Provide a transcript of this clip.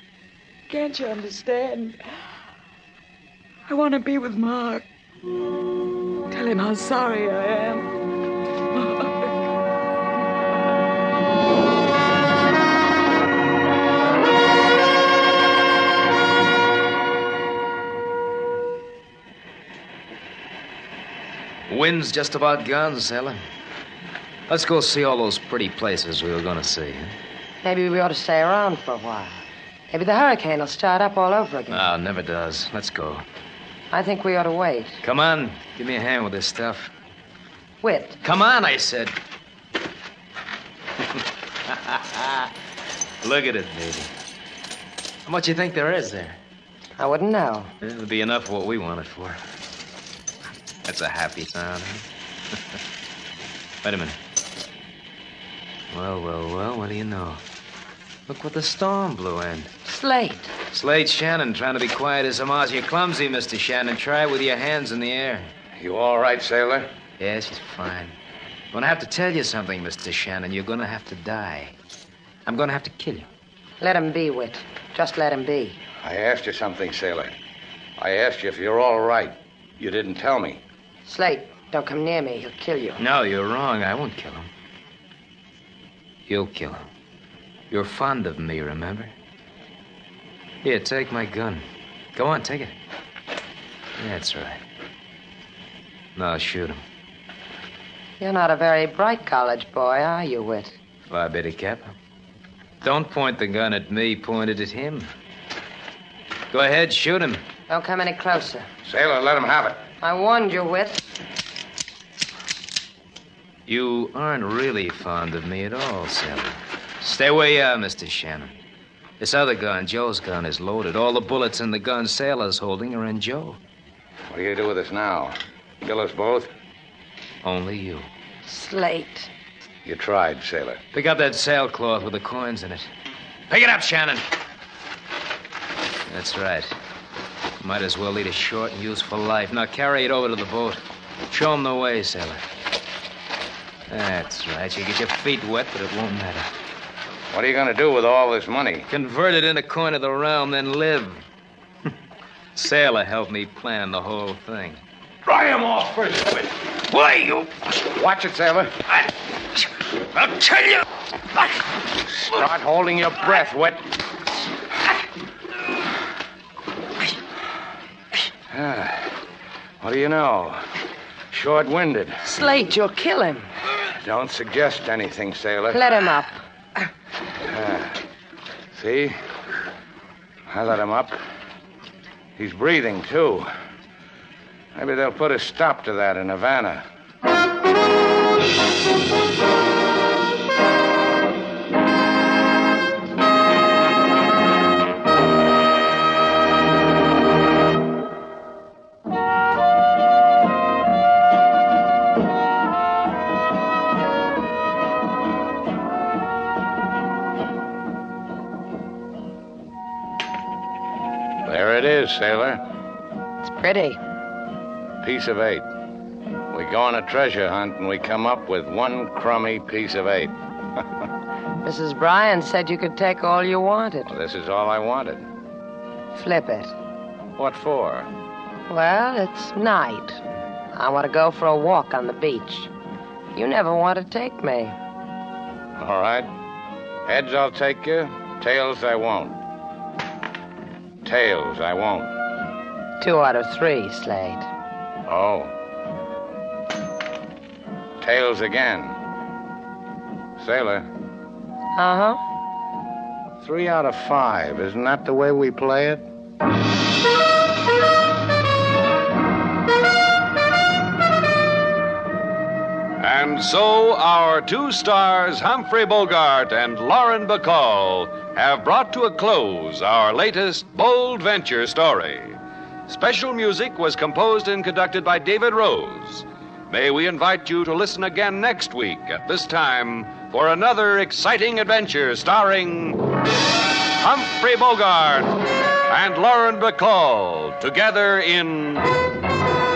Can't you understand? I want to be with Mark. Tell him how sorry I am. Wind's just about gone, Sailor. Let's go see all those pretty places we were going to see. Maybe we ought to stay around for a while. Maybe the hurricane will start up all over again. Ah, never does. Let's go. I think we ought to wait. Come on, give me a hand with this stuff. Wait. Come on, I said. Look at it, baby. How much you think there is there? I wouldn't know. It'll be enough of what we want it for. That's a happy sound. huh? Wait a minute. Well, well, well, what do you know? Look what the storm blew in. Slate. Slade Shannon trying to be quiet as a mouse. You're clumsy, Mr. Shannon. Try with your hands in the air. You all right, sailor? Yeah, she's fine. I'm going to have to tell you something, Mr. Shannon. You're going to have to die. I'm going to have to kill you. Let him be, Wit. Just let him be. I asked you something, sailor. I asked you if you're all right. You didn't tell me. Slate, don't come near me. He'll kill you. No, Oh, you're wrong. I won't kill him. You'll kill him. You're fond of me, remember? Here, take my gun. Go on, take it. That's right. Now shoot him. You're not a very bright college boy, are you, Wit? Phi Beta Kappa. Don't point the gun at me, point it at him. Go ahead, shoot him. Don't come any closer. Sailor, let him have it. I warned you, Whit. You aren't really fond of me at all, Sally. Stay where you are, Mr. Shannon. This other gun, Joe's gun, is loaded. All the bullets in the gun Sailor's holding are in Joe. What do you do with us now? Kill us both? Only you. Slate. You tried, Sailor. Pick up that sailcloth with the coins in it. Pick it up, Shannon. That's right. Might as well lead a short and useful life. Now carry it over to the boat. Show 'em the way, sailor. That's right. You get your feet wet, but it won't matter. What are you going to do with all this money? Convert it into coin of the realm, then live. sailor helped me plan the whole thing. Try him off first, Whit. Why, you? Watch it, Sailor. I, I'll tell you. Start holding your breath, Whit. Ah, what do you know? Short winded. Slate, you'll kill him. Don't suggest anything, Sailor. Let him up. Ah, see? I let him up. He's breathing, too. Maybe they'll put a stop to that in Havana. There it is, sailor. It's pretty. Piece of eight. We go on a treasure hunt and we come up with one crummy piece of eight. Mrs. Bryan said you could take all you wanted. This is all I wanted. Flip it. What for? Well, it's night. I want to go for a walk on the beach. You never want to take me. All right. Heads, I'll take you. Tails, I won't. Tails, I won't. Two out of three, Slate. Oh. Tails again. Sailor. Uh huh. Three out of five. Isn't that the way we play it? And so our two stars, Humphrey Bogart and Lauren Bacall, have brought to a close our latest bold venture story. Special music was composed and conducted by David Rose. May we invite you to listen again next week at this time for another exciting adventure starring Humphrey Bogart and Lauren Bacall together in